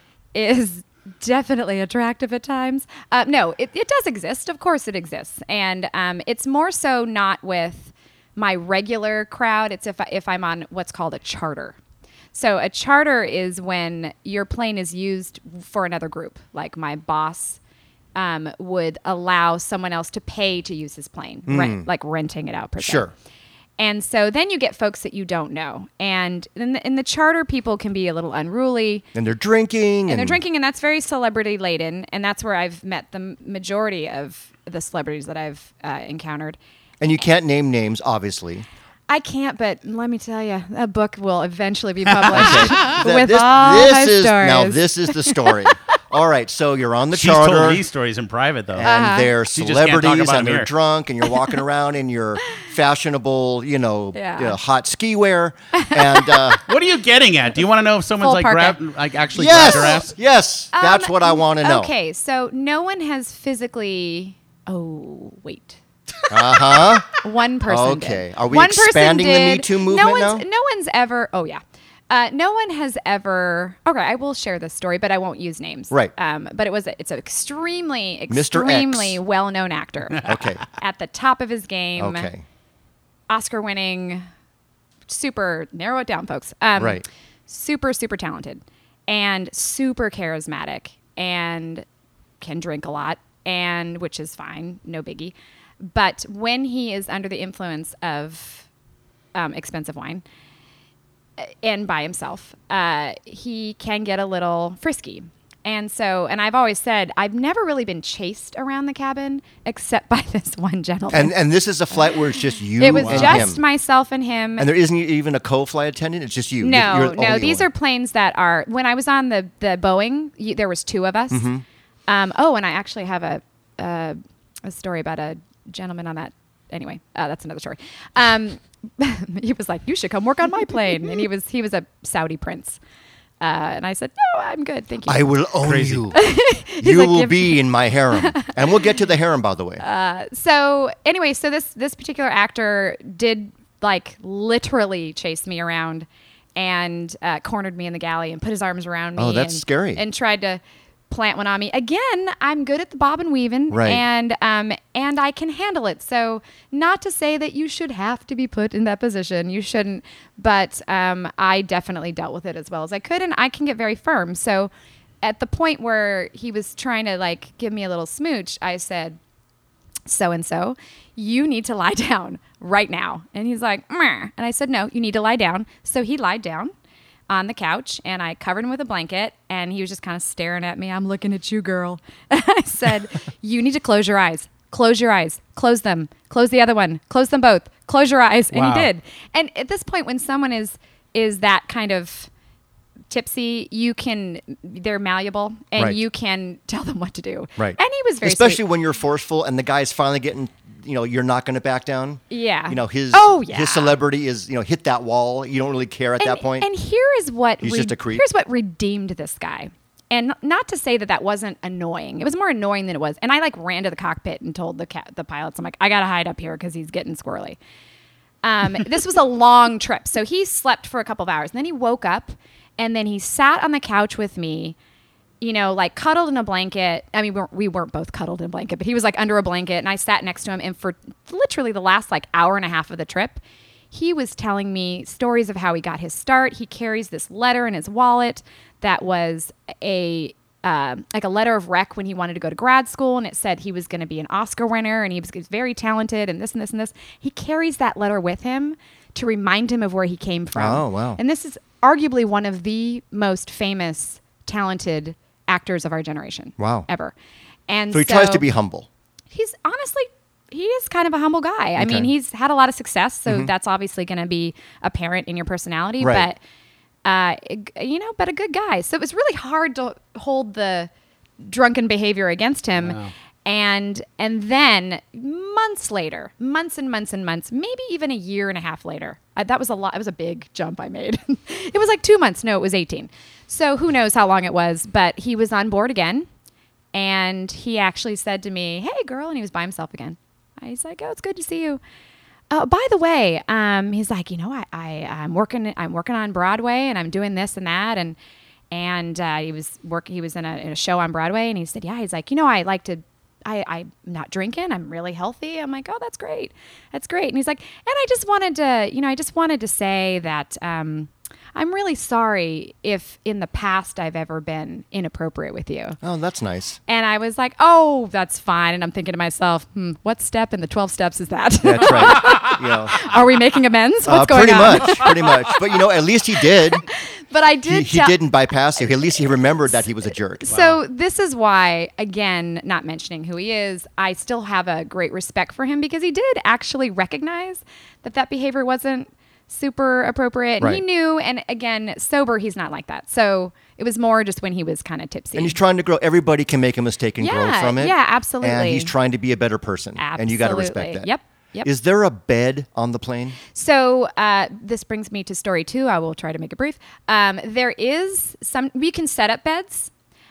is definitely attractive at times. Uh, no, it, it does exist. Of course, it exists, and um, it's more so not with my regular crowd. It's if I, if I'm on what's called a charter. So a charter is when your plane is used for another group, like my boss um, would allow someone else to pay to use his plane, rent, like renting it out per se. Sure. And so then you get folks that you don't know, and in the, in the charter, people can be a little unruly And they're drinking. And, and they're drinking, and that's very celebrity laden, and that's where I've met the m- majority of the celebrities that I've uh, encountered. And you can't name names, obviously. I can't, but let me tell you, a book will eventually be published Th- with all my is, stories. Now, this is the story. all right. So you're on the She's charter. told these stories in private, though. Uh-huh. and they're You just can't talk celebrities about and them they're here. drunk and you're walking around in your fashionable, you know, Yeah. you know, hot ski wear. And uh, what are you getting at? Do you want to know if someone's Full like parka. grabbed, like actually yes, grabbed her ass? yes, that's Um, what I want to know. Okay, so no one has physically. Oh wait. Uh huh. One person. did. Uh-huh. Okay, are we One person expanding the Me did. Too No movement one's, now? no one's ever. Oh yeah. Uh, no one has ever. Okay, I will share this story, but I won't use names. Right. Um, but it was. a- It's an extremely, Mr. X. extremely well-known actor. Okay. At the top of his game. Okay. Oscar winning, super narrow it down, folks. Um, Right. Super, super talented and super charismatic and can drink a lot, and which is fine, no biggie. But when he is under the influence of um, expensive wine uh, and by himself, uh, he can get a little frisky. And so, and I've always said, I've never really been chased around the cabin except by this one gentleman. And and this is a flight where it's just you It was and just him. myself and him. and there isn't even a co-flight attendant. It's just you. You're- no, you're the no, only these one. are planes that are. When I was on the the Boeing, you, there was two of us. Mm-hmm. Um, oh, and I actually have a, a a story about a gentleman on that. Anyway, uh, that's another story. Um, he was like, "You should come work on my plane," and he was he was a Saudi prince. Uh, and I said, "No, I'm good, thank you." I will own Crazy. you. you like, will "Give- be in my harem, and we'll get to the harem, by the way. so anyway, so this this particular actor did like literally chase me around and uh, cornered me in the galley and put his arms around me. Oh, that's and- scary. And tried to plant one on me again. I'm good at the bob and weaving, Right. And um and I can handle it. So not to say that you should have to be put in that position, you shouldn't. But um, I definitely dealt with it as well as I could, and I can get very firm. So at the point where he was trying to like give me a little smooch, I said so and so, you need to lie down right now. And he's like, "Meh." and I said, no, you need to lie down. So he lied down. on the couch and I covered him with a blanket and he was just kind of staring at me. I'm looking at you, girl. And I said, You need to close your eyes. Close your eyes. Close them. Close the other one. Close them both. Close your eyes. And Wow. he did. And at this point, when someone is is that kind of tipsy, you can they're malleable and Right. you can tell them what to do. Right. And he was very especially sweet. when you're forceful and the guy's finally getting. You know, you're not going to back down. Yeah. You know his. Oh, yeah. His celebrity is you know hit that wall. You don't really care at and, that point. And here is what He's re- just a creep. here's what redeemed this guy. And n- not to say that that wasn't annoying. It was more annoying than it was. And I like ran to the cockpit and told the ca- the pilots, I'm like, I gotta hide up here because he's getting squirrely. Um, this was a long trip, so he slept for a couple of hours, and then he woke up, and then he sat on the couch with me, you know, like cuddled in a blanket. I mean, we weren't, we weren't both cuddled in a blanket, but he was like under a blanket, and I sat next to him. And for literally the last like hour and a half of the trip, he was telling me stories of how he got his start. He carries this letter in his wallet that was a um, like a letter of rec when he wanted to go to grad school, and it said he was going to be an Oscar winner and he was, he was very talented and this and this and this. He carries that letter with him to remind him of where he came from. Oh, wow. And this is arguably one of the most famous, talented actors of our generation. Wow. Ever. And so he tries to so- be humble. he's honestly he is kind of a humble guy. I mean, Okay. Mm-hmm. he's had a lot of success, so that's obviously going to be apparent in your personality. Right. But uh, g- you know, but a good guy. So it was really hard to hold the drunken behavior against him. And and then months later, months and months and months, maybe even a year and a half later, I, that was a lot. It was a big jump I made. it was like two months. No, it was eighteen. So who knows how long it was? But he was on board again, and he actually said to me, "Hey, girl," and he was by himself again. He's like, "Oh, it's good to see you." Oh, by the way, um, he's like, you know, I, I I'm working I'm working on Broadway and I'm doing this and that and and uh, he was work he was in a, in a show on Broadway and he said, yeah, he's like, you know, I like to. I, I'm not drinking. I'm really healthy. I'm like, oh, that's great. That's great. And he's like, and I just wanted to, you know, I just wanted to say that um, I'm really sorry if in the past I've ever been inappropriate with you. Oh, that's nice. And I was like, oh, that's fine. And I'm thinking to myself, hmm, what step in the 12 steps is that? That's right. you know, Are we making amends? What's uh, going pretty on? much, pretty much. But you know, at least he did. But I He, did he tell- didn't bypass you. At least he remembered that he was a jerk. So this is why, again, not mentioning who he is, I still have a great respect for him because he did actually recognize that that behavior wasn't super appropriate. And he Right. knew, and again, sober, he's not like that. So it was more just when he was kind of tipsy. And he's trying to grow. Everybody can make a mistake and grow Yeah, from it. yeah, absolutely. And he's trying to be a better person. And you got to respect Absolutely. that. Yep, yep. Is there a bed on the plane? So uh, this brings me to story two. I will try to make it brief. Um, there is some we can set up beds.